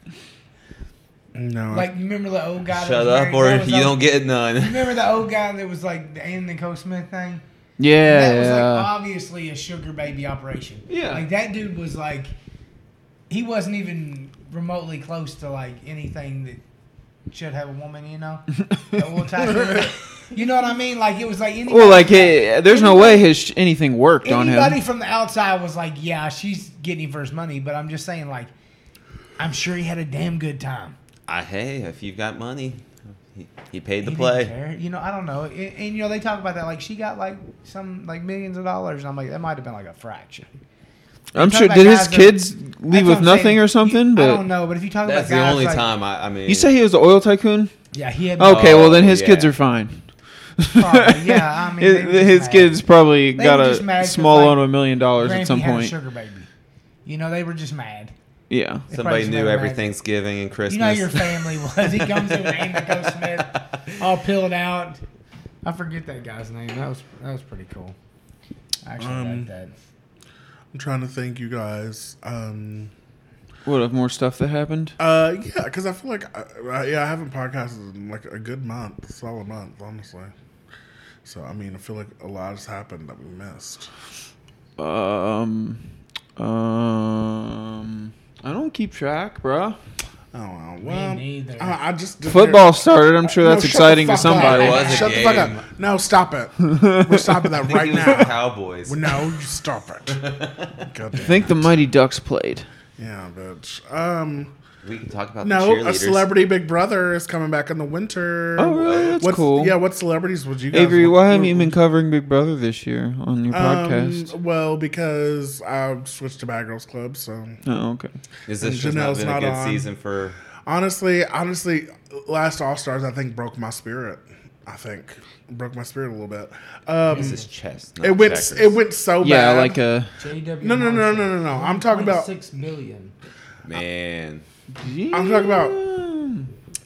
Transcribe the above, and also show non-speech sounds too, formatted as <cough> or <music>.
No. Like, you remember the old guy? that Shut was up, married- or that if was you old- don't get You none. remember the old guy that was like the Anthony Cole Smith thing? that was like yeah, obviously a sugar baby operation. Yeah. Like that dude was like he wasn't even remotely close to like anything that should have a woman, you <laughs> know? The old type dude. you know what I mean? Like it was like anybody, well, like eh, there's no way his sh- anything worked on anybody him. from the outside was like, Yeah, she's getting him for his money, but I'm just saying like I'm sure he had a damn good time. I, hey, if you've got money, he, he paid to He didn't play. care. You know, I don't know. And, and, you know, they talk about that. Like, she got like some, like millions of dollars. And I'm like, that might have been like a fraction. I'm talk sure. about Did his guys that- kids That's leave what with I'm nothing saying. or something? You- but I don't know. But if you talk That's about the guys, only like- time I, I mean. You say he was an oil tycoon? yeah, he had. Oh, Okay, well then his yeah. kids are fine. Probably, yeah, <laughs> I mean, they his, were just his mad. kids probably They got were just mad a 'cause, small like, loan of a million dollars Granny at some had a point. sugar baby. You know, they were just mad. Yeah, They probably Somebody just knew mad every about it. Thanksgiving and Christmas. You know, how your family was. He comes in with Amico <laughs> Smith, all peeled out. I forget that guy's name. That was that was pretty cool. I actually Um, like that. I'm trying to thank you guys. Um, what of more stuff that happened? uh, yeah, because I feel like, I, I, yeah, I haven't podcasted in like a good month, solid month, honestly. So I mean, I feel like a lot has happened that we missed. Um, um, I don't keep track, bruh. Oh well, well neither. I, I just didn't Football started. I'm sure No, that's shut the exciting to fuck up. somebody. It was a Shut the game. fuck up! No, stop it. We're <laughs> stopping that <laughs> I think right it was the now. Cowboys. Well, no, you <laughs> stop it. God I damn. think the Mighty Ducks played. Yeah, bitch. Um, We can talk about the no, cheerleaders. a celebrity Big Brother is coming back in the winter. Oh, really? That's What's, cool. Yeah, what celebrities would you guys? Avery, why haven't you would- been covering Big Brother this year on your podcast? Um, well, because I switched to Bad Girls Club. So Oh, okay. Is this And just not Janelle's been not a good on. season for? honestly, honestly, last All Stars I think broke my spirit. I think broke my spirit a little bit. This Um, is chess. not it went checkers. it went so Yeah, bad. like uh, a. JW. no no no no no no. I'm talking about six million. Man, I'm talking about-